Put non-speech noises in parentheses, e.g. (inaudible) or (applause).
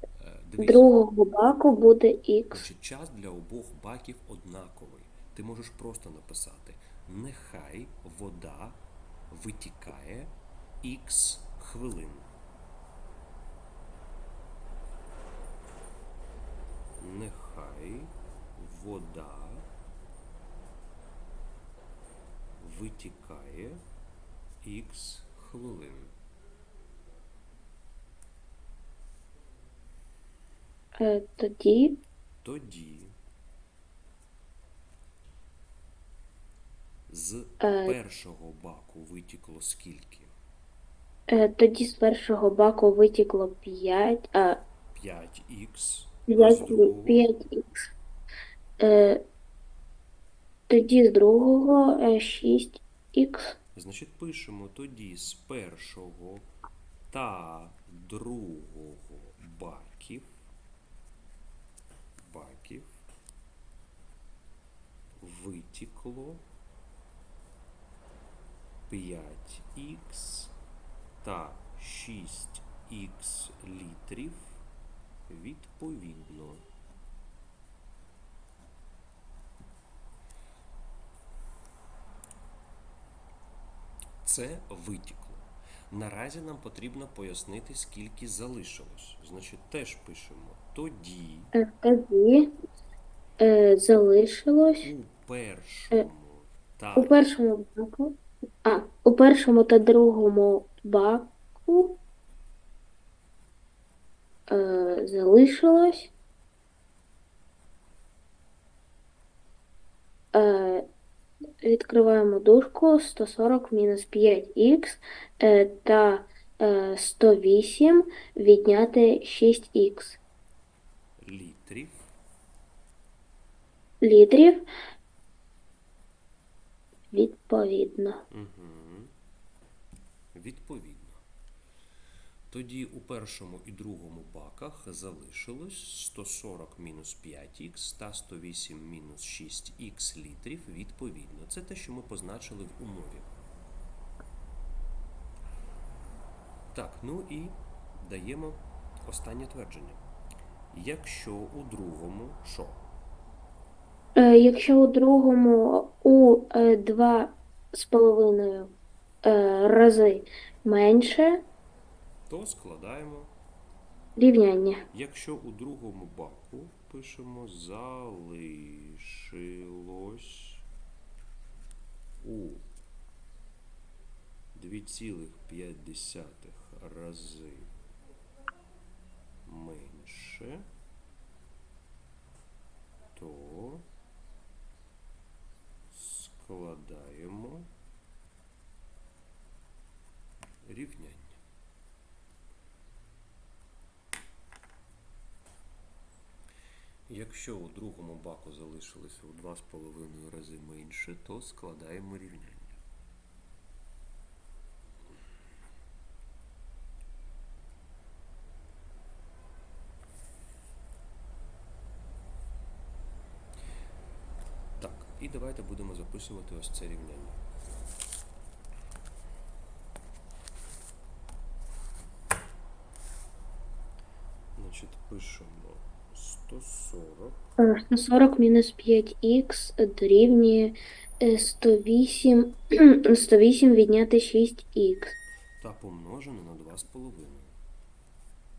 Дивись, другого баку буде Х. значить, час для обох баків однаковий. Ти можеш просто написати: нехай вода витікає х хвилин. Нехай вода витікає х хвилин. Е, тоді Тоді з Е. першого баку витікло скільки? Е, Тоді з першого баку витікло 5, а 5х. 5, 5х. Е, тоді з другого е, 6х. Значить, пишемо тоді з першого та другого баків. Баків витікло 5х та 6х літрів відповідно. Це витікло. Наразі нам потрібно пояснити, скільки залишилось. Значить, теж пишемо тоді Е, Тоді е, залишилось у першому та у першому. А, у першому та другому баку е, залишилось е, відкриваємо дужку 140 мінус 5х е, та е, 108 відняти 6х літрів літрів відповідно. Угу. Відповідно. Тоді у першому і другому баках залишилось 140 мінус 5х та 108 мінус 6х літрів відповідно. Це те, що ми позначили в умові. Так, ну і даємо останнє твердження. Якщо у другому що? Е, Якщо у другому у е, два з половиною е, рази менше То складаємо рівняння. Якщо у другому баку пишемо залишилось у 2,5 рази менше, то складаємо рівняння. Якщо у другому баку залишилося у 2,5 рази менше, то складаємо рівняння. Так, і давайте будемо записувати ось це рівняння. Значить, пишемо 140 Е, 140 мінус 5х дорівнює е, 108, 108 (clears throat) відняти 6х. та помножене на 2,5.